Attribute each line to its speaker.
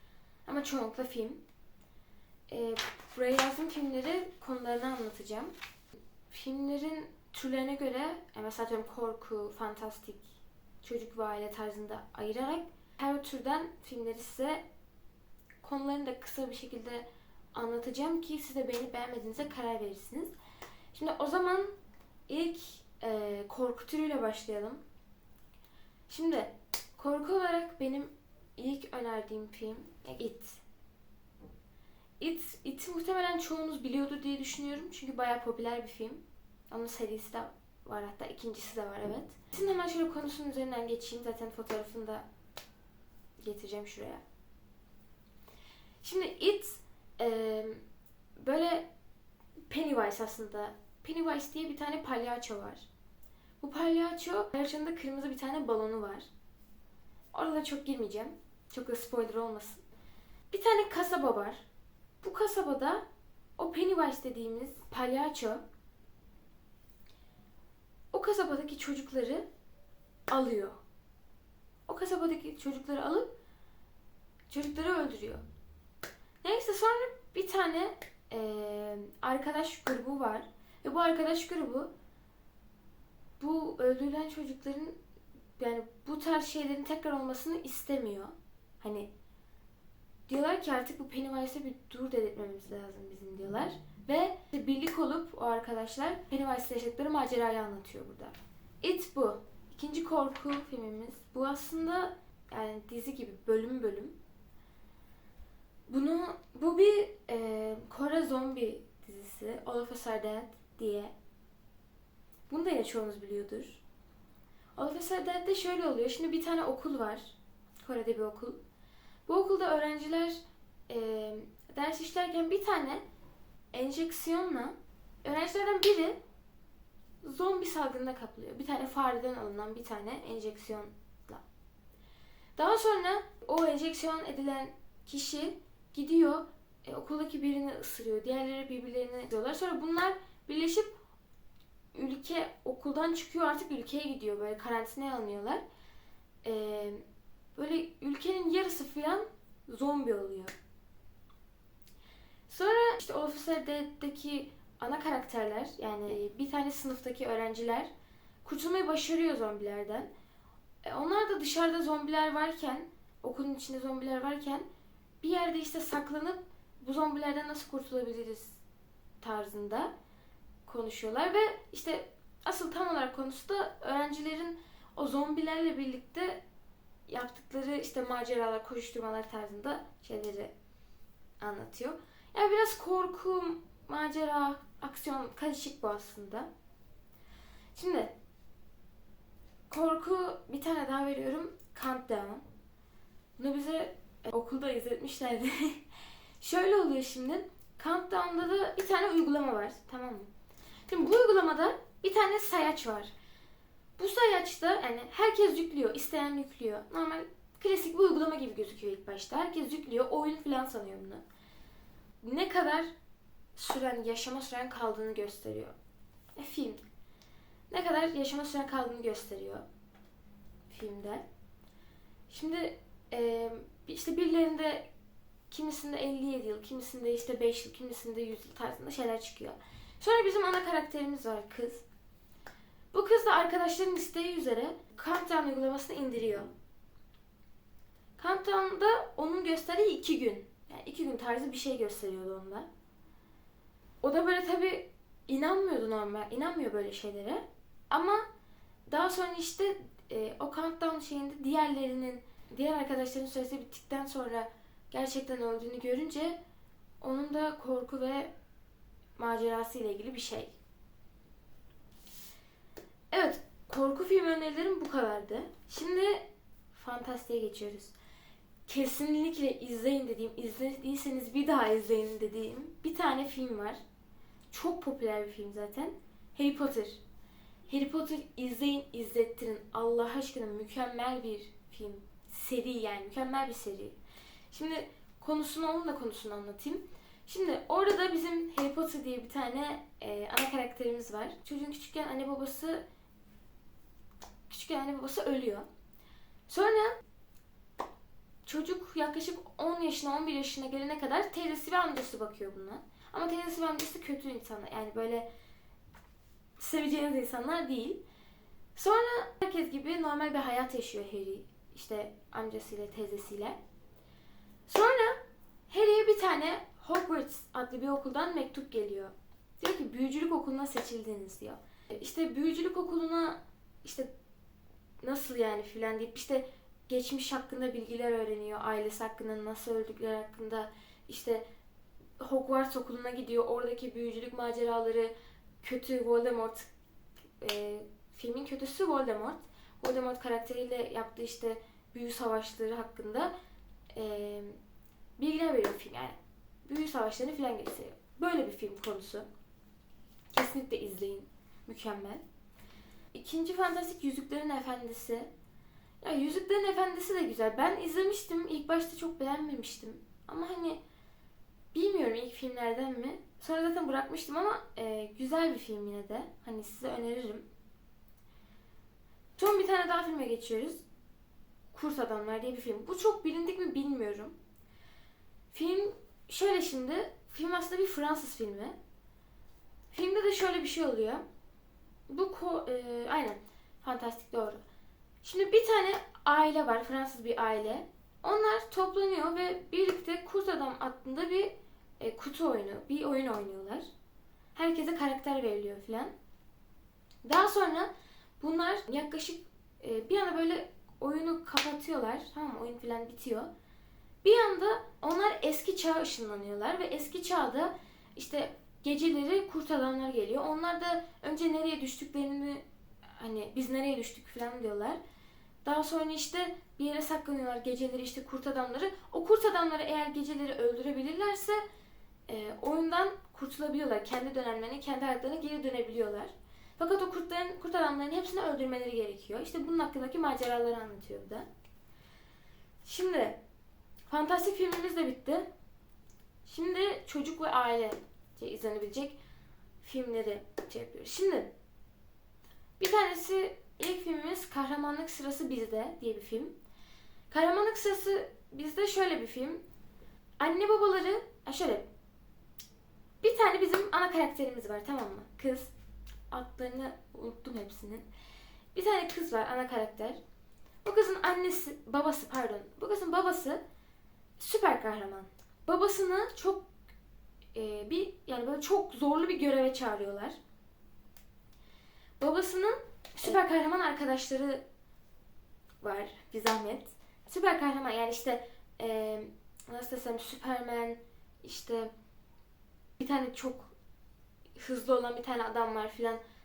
Speaker 1: Ama çoğunlukla film. Ee, buraya yazdığım filmleri konularını anlatacağım. Filmlerin türlerine göre mesela diyorum korku, fantastik, çocuk ve aile tarzında ayırarak her türden filmleri size konularını da kısa bir şekilde anlatacağım ki siz de beğenip beğenmediğinize karar verirsiniz. Şimdi o zaman ilk e, korku türüyle başlayalım. Şimdi korku olarak benim ilk önerdiğim film It. It, It'i muhtemelen çoğunuz biliyordur diye düşünüyorum. Çünkü bayağı popüler bir film. Onun serisi de var hatta ikincisi de var evet. Şimdi hemen şöyle konusunun üzerinden geçeyim. Zaten fotoğrafını da getireceğim şuraya. Şimdi It e, böyle Pennywise aslında. Pennywise diye bir tane palyaço var. Bu palyaço palyaçonun da kırmızı bir tane balonu var. Orada çok girmeyeceğim. Çok da spoiler olmasın. Bir tane kasaba var. Bu kasabada o Pennywise dediğimiz palyaço o kasabadaki çocukları alıyor. O kasabadaki çocukları alıp çocukları öldürüyor. Neyse sonra bir tane eee, arkadaş grubu var. Ve bu arkadaş grubu bu öldürülen çocukların yani bu tarz şeylerin tekrar olmasını istemiyor. Hani diyorlar ki artık bu Pennywise'e bir dur dedirtmemiz lazım bizim diyorlar. Ve birlik olup o arkadaşlar Pennywise'le yaşadıkları macerayı anlatıyor burada. It bu. İkinci korku filmimiz. Bu aslında yani dizi gibi bölüm bölüm. Bunu bu bir e, Kore zombi dizisi All of Us Are Dead diye. Bunu da yine çoğunuz biliyordur. All of Us Are Dead'de şöyle oluyor. Şimdi bir tane okul var. Kore'de bir okul. Bu okulda öğrenciler e, ders işlerken bir tane enjeksiyonla öğrencilerden biri zombi salgınına kapılıyor. Bir tane fareden alınan bir tane enjeksiyonla. Daha sonra o enjeksiyon edilen kişi gidiyor e, okuldaki birini ısırıyor. Diğerleri birbirlerini diyorlar. Sonra bunlar birleşip ülke okuldan çıkıyor artık ülkeye gidiyor. Böyle karantinaya alınıyorlar. E, böyle ülkenin yarısı falan zombi oluyor. Sonra işte Officer Dead'deki ana karakterler yani bir tane sınıftaki öğrenciler kurtulmayı başarıyor zombilerden. E, onlar da dışarıda zombiler varken, okulun içinde zombiler varken bir yerde işte saklanıp bu zombilerden nasıl kurtulabiliriz tarzında konuşuyorlar ve işte asıl tam olarak konusu da öğrencilerin o zombilerle birlikte yaptıkları işte maceralar, koşuşturmalar tarzında şeyleri anlatıyor. Yani biraz korku, macera, aksiyon karışık bu aslında. Şimdi korku bir tane daha veriyorum. Countdown. Bunu bize e, okulda izletmişlerdi. Şöyle oluyor şimdi. Countdown'da da bir tane uygulama var. Tamam mı? Şimdi bu uygulamada bir tane sayaç var. Bu sayaçta yani herkes yüklüyor. isteyen yüklüyor. Normal klasik bir uygulama gibi gözüküyor ilk başta. Herkes yüklüyor. Oyun falan sanıyor bunu. Ne kadar süren, yaşama süren kaldığını gösteriyor. E, film. Ne kadar yaşama süren kaldığını gösteriyor filmde. Şimdi e, işte birilerinde kimisinde 57 yıl, kimisinde işte 5 yıl, kimisinde 100 yıl tarzında şeyler çıkıyor. Sonra bizim ana karakterimiz var kız. Bu kız da arkadaşların isteği üzere Countdown uygulamasını indiriyor. Countdown'da onun gösterdiği iki gün. Yani iki gün tarzı bir şey gösteriyordu onda. O da böyle tabi inanmıyordu normal. inanmıyor böyle şeylere. Ama daha sonra işte e, o countdown şeyinde diğerlerinin, diğer arkadaşların süresi bittikten sonra gerçekten öldüğünü görünce onun da korku ve macerası ile ilgili bir şey. Evet, korku film önerilerim bu kadardı. Şimdi fantastiğe geçiyoruz. Kesinlikle izleyin dediğim, izlediyseniz bir daha izleyin dediğim bir tane film var. Çok popüler bir film zaten. Harry Potter. Harry Potter izleyin, izlettirin. Allah aşkına mükemmel bir film. Seri yani mükemmel bir seri. Şimdi konusunu onun da konusunu anlatayım. Şimdi orada da bizim Harry Potter diye bir tane e, ana karakterimiz var. Çocuğun küçükken anne babası küçükken anne babası ölüyor. Sonra çocuk yaklaşık 10 yaşına 11 yaşına gelene kadar teyzesi ve amcası bakıyor buna. Ama teyzesi ve amcası kötü insanlar. Yani böyle seveceğiniz insanlar değil. Sonra herkes gibi normal bir hayat yaşıyor Harry. İşte amcasıyla, teyzesiyle. Sonra Harry'e bir tane Hogwarts adlı bir okuldan mektup geliyor. Diyor ki büyücülük okuluna seçildiniz diyor. İşte büyücülük okuluna işte nasıl yani filan deyip işte geçmiş hakkında bilgiler öğreniyor. Ailesi hakkında nasıl öldükleri hakkında işte Hogwarts okuluna gidiyor. Oradaki büyücülük maceraları kötü Voldemort e, filmin kötüsü Voldemort. Voldemort karakteriyle yaptığı işte büyü savaşları hakkında e, bilgiler veriyor film yani. Büyü savaşlarını filan gösteriyor. Böyle bir film konusu. Kesinlikle izleyin. Mükemmel. İkinci fantastik Yüzüklerin Efendisi. Ya Yüzüklerin Efendisi de güzel. Ben izlemiştim. İlk başta çok beğenmemiştim. Ama hani bilmiyorum ilk filmlerden mi. Sonra zaten bırakmıştım ama e, güzel bir film yine de. Hani size öneririm. Son bir tane daha filme geçiyoruz. Kurt Adamlar diye bir film. Bu çok bilindik mi bilmiyorum. Film şöyle şimdi. Film aslında bir Fransız filmi. Filmde de şöyle bir şey oluyor. Bu ko- e, aynen. Fantastik doğru. Şimdi bir tane aile var. Fransız bir aile. Onlar toplanıyor ve birlikte Kurt Adam adında bir e, kutu oyunu, bir oyun oynuyorlar. Herkese karakter veriliyor filan. Daha sonra bunlar yaklaşık e, bir anda böyle oyunu kapatıyorlar. Tamam? Oyun filan bitiyor. Bir anda onlar eski çağa ışınlanıyorlar ve eski çağda işte geceleri kurt adamlar geliyor. Onlar da önce nereye düştüklerini hani biz nereye düştük falan diyorlar. Daha sonra işte bir yere saklanıyorlar geceleri işte kurt adamları. O kurt adamları eğer geceleri öldürebilirlerse e, oyundan kurtulabiliyorlar. Kendi dönemlerine, kendi hayatlarına geri dönebiliyorlar. Fakat o kurtların, kurt adamların hepsini öldürmeleri gerekiyor. İşte bunun hakkındaki maceraları anlatıyor bu da. Şimdi fantastik filmimiz de bitti. Şimdi çocuk ve aile izlenebilecek filmleri şey yapıyoruz. Şimdi bir tanesi ilk filmimiz Kahramanlık Sırası Bizde diye bir film. Kahramanlık Sırası Bizde şöyle bir film. Anne babaları şöyle bir tane bizim ana karakterimiz var tamam mı? Kız. Adlarını unuttum hepsinin. Bir tane kız var ana karakter. Bu kızın annesi, babası pardon. Bu kızın babası süper kahraman. Babasını çok e, bir yani böyle çok zorlu bir göreve çağırıyorlar. Babasının süper kahraman arkadaşları var bir zahmet. Süper kahraman yani işte e, nasıl desem Superman işte bir tane çok hızlı olan bir tane adam var filan.